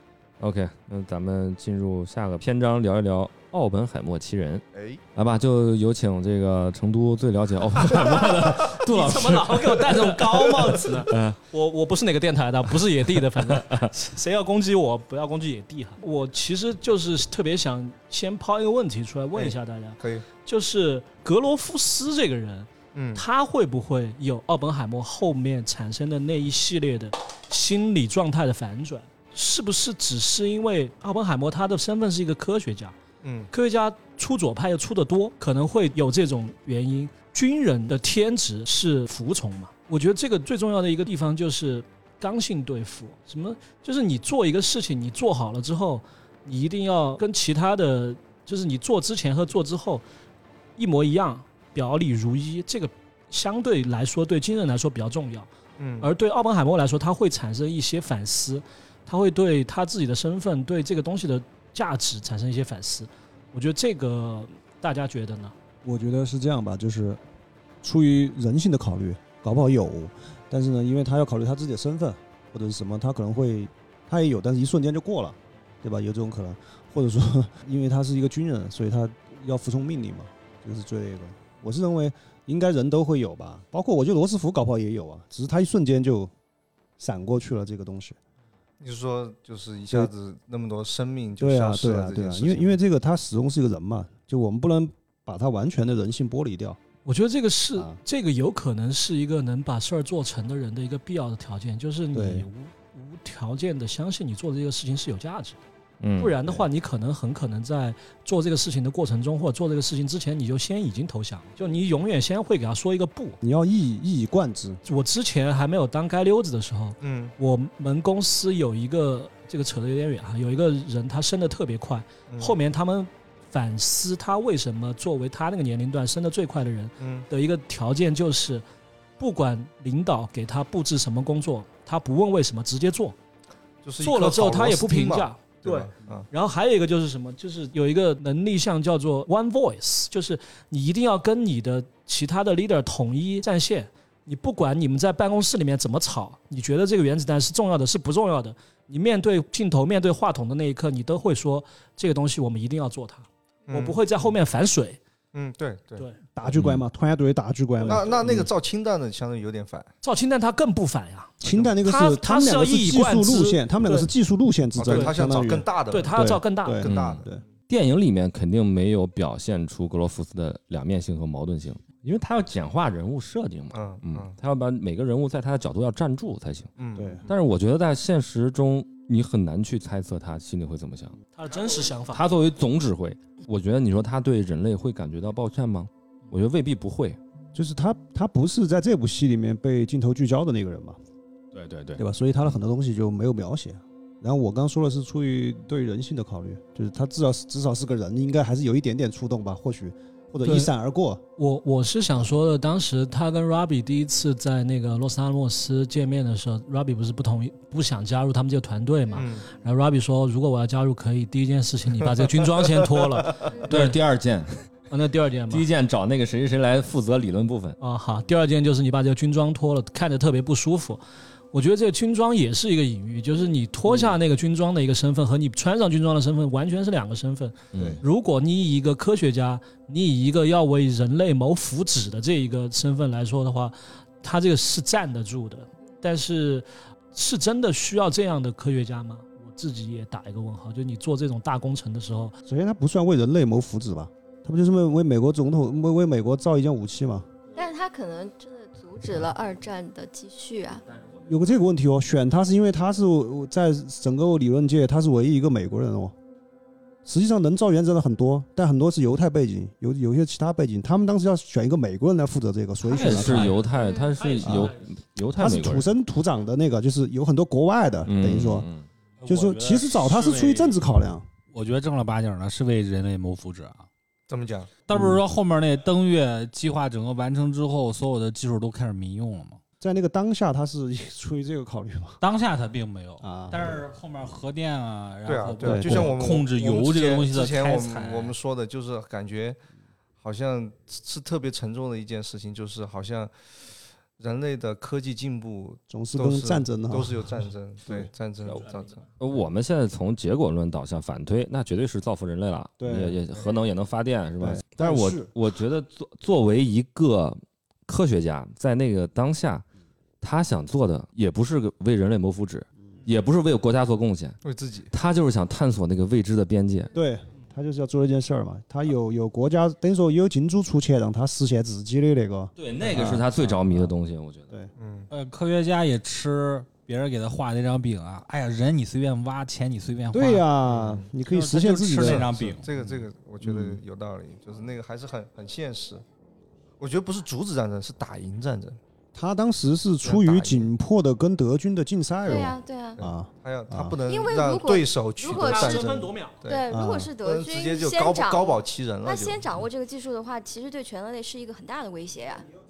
OK，那咱们进入下个篇章，聊一聊奥本海默奇人。哎，来吧，就有请这个成都最了解奥本海默的杜老你师怎。么老给我戴这种高帽子呢？啊 嗯我我不是哪个电台的，不是野地的，反 正谁要攻击我，不要攻击野地哈。我其实就是特别想先抛一个问题出来问一下大哎家，可以，就是格罗夫斯这个人，嗯，他会不会有奥本海默后面产生的那一系列的心理状态的反转？是不是只是因为奥本海默他的身份是一个科学家，嗯，科学家出左派又出得多，可能会有这种原因。军人的天职是服从嘛？我觉得这个最重要的一个地方就是刚性对付。什么？就是你做一个事情，你做好了之后，你一定要跟其他的，就是你做之前和做之后一模一样，表里如一。这个相对来说对军人来说比较重要。嗯，而对奥本海默来说，他会产生一些反思，他会对他自己的身份、对这个东西的价值产生一些反思。我觉得这个大家觉得呢？ 我觉得是这样吧，就是出于人性的考虑，搞不好有，但是呢，因为他要考虑他自己的身份或者是什么，他可能会他也有，但是一瞬间就过了，对吧？有这种可能，或者说 因为他是一个军人，所以他要服从命令嘛，这个是最那个。我是认为应该人都会有吧，包括我觉得罗斯福搞不好也有啊，只是他一瞬间就闪过去了这个东西。你是说就是一下子那么多生命就对消啊，失对了啊这，对件啊事，情因为因为这个他始终是一个人嘛，就我们不能把他完全的人性剥离掉。我觉得这个是、啊这个有可能是一个能把事儿做成的人的一个必要的条件，就是你对无无条件的相信你做的这个事情是有价值的，嗯， 不然的话，你可能很可能在做这个事情的过程中，或者做这个事情之前，你就先已经投降了，就你永远先会给他说一个不。你要一以一以贯之，我之前还没有当街溜子的时候，嗯我们公司有一个，这个扯得有点远啊，有一个人他升的特别快，嗯后面他们反思他为什么作为他那个年龄段升的最快的人嗯的一个条件就是，不管领导给他布置什么工作，他不问为什么直接做，就是一做了颗之后烤他螺也丝不钉评嘛，价。对对吧，啊，然后还有一个就是什么，就是有一个能力项叫做 One Voice，就是你一定要跟你的其他的 leader 统一战线。你不管你们在办公室里面怎么吵，你觉得这个原子弹是重要的，是不重要的，你面对镜头、面对话筒的那一刻，你都会说这个东西我们一定要做它，我不嗯，会在后面反水。嗯，对对。对，打巨怪嘛，突然对打巨怪嘛嗯那。那那个照氢弹的相当于有点反，赵清淡他更不反呀，氢弹那个他是他们是两要个是一以技贯术路之线，他们两个是技术路线之啊争对，他想相找当于更大的，对他要对造更大。对更大的，对电影里面肯定没有表现出格罗夫斯的两面性和矛盾性，因为他要简化人物设定嘛。嗯嗯嗯，他要把每个人物在他的角度要站住才行。嗯，对但是我觉得在现实中，你很难去猜测他心里会怎么想。他的真实想法，他作为总指挥，我觉得你说他对人类会感觉到抱歉吗？我觉得未必不会。就是他他不是在这部戏里面被镜头聚焦的那个人嘛，对对对对吧？所以他的很多东西就没有描写。然后我刚说的是出于对人性的考虑，就是他至少是至少是个人，应该还是有一点点触动吧，或许或者对一闪而过。我我是想说的，当时他跟 Robbie 第一次在那个洛杉矶洛斯见面的时候，Robbie 不是不同意，不想加入他们这个团队嘛？嗯，然后 Robbie 说，如果我要加入，可以第一件事情你把这个军装先脱了， 啊这是第二件，那第二件嘛第一。件找那个谁谁谁来负责理论部分。啊、好，第二件就是你把这个军装脱了，看着特别不舒服。我觉得这个军装也是一个隐喻，就是你脱下那个军装的一个身份和你穿上军装的身份完全是两个身份。对如果你以一个科学家，你以一个要为人类谋福祉的这一个身份来说的话，他这个是站得住的，但是是真的需要这样的科学家吗？我自己也打一个问号。就你做这种大工程的时候，首先，他不算为人类谋福祉吧？他不就是为为美国总统为为美国造一件武器吗？但是他可能真的阻止了二战的继续啊。有个这个问题哦，选他是因为他是我在整个理论界他是唯一一个美国人哦。实际上能造原子弹的很多，但很多是犹太背景，有有一些其他背景，他们当时要选一个美国人来负责这个，所以他选也了是犹太，嗯他是啊犹犹太他是美国土人，生土长的那个，就是有很多国外的，等于说，嗯， 就是说其实找他是出于政治考量，我觉得正儿八经的是为人类谋福祉啊。怎么讲？倒不是说后面那登月计划整个完成之后，所有的技术都开始民用了嘛？在那个当下他是出于这个考虑嘛？当下它并没有，啊，但是后面核电啊，对然啊后，对啊，对就像我们控制油这个东西的之前开我采们，我们说的就是感觉好像是特别沉重的一件事情，就是好像人类的科技进步总是都跟是战争的哈都是有战 争，对战争造成。呃我们现在从结果论导向反推，那绝对是造福人类了，对也也核能也能发电是吧对？但是我但是我觉得作作为一个科学家，在那个当下，他想做的也不是个为人类谋福祉，也不是为国家做贡献，为自己，他就是想探索那个未知的边界。对他就是要做一件事儿嘛，他有有国家等于说有金主出钱让他实现自己的那个，对，那个是他最着迷的东西，我觉得。嗯，呃，科学家也吃别人给他画的那张饼啊。哎呀，人你随便挖，钱你随便花。对呀、嗯你可以就是实现就自己吃那的张是啊饼这个这个我觉得嗯有道理，就是那个还是很很现实。我觉得不是阻止战争，是打赢战争。他当时是出于紧迫的跟德军的竞哎赛对哦呀，对呀。啊，他要他啊不能因为如让果对手取如得果战是争，秒，对对，如果啊是不德能直接军就先高掌高保其人了他就。嗯先掌握这个技术的话，其实对全人类是一个很大的威胁呀、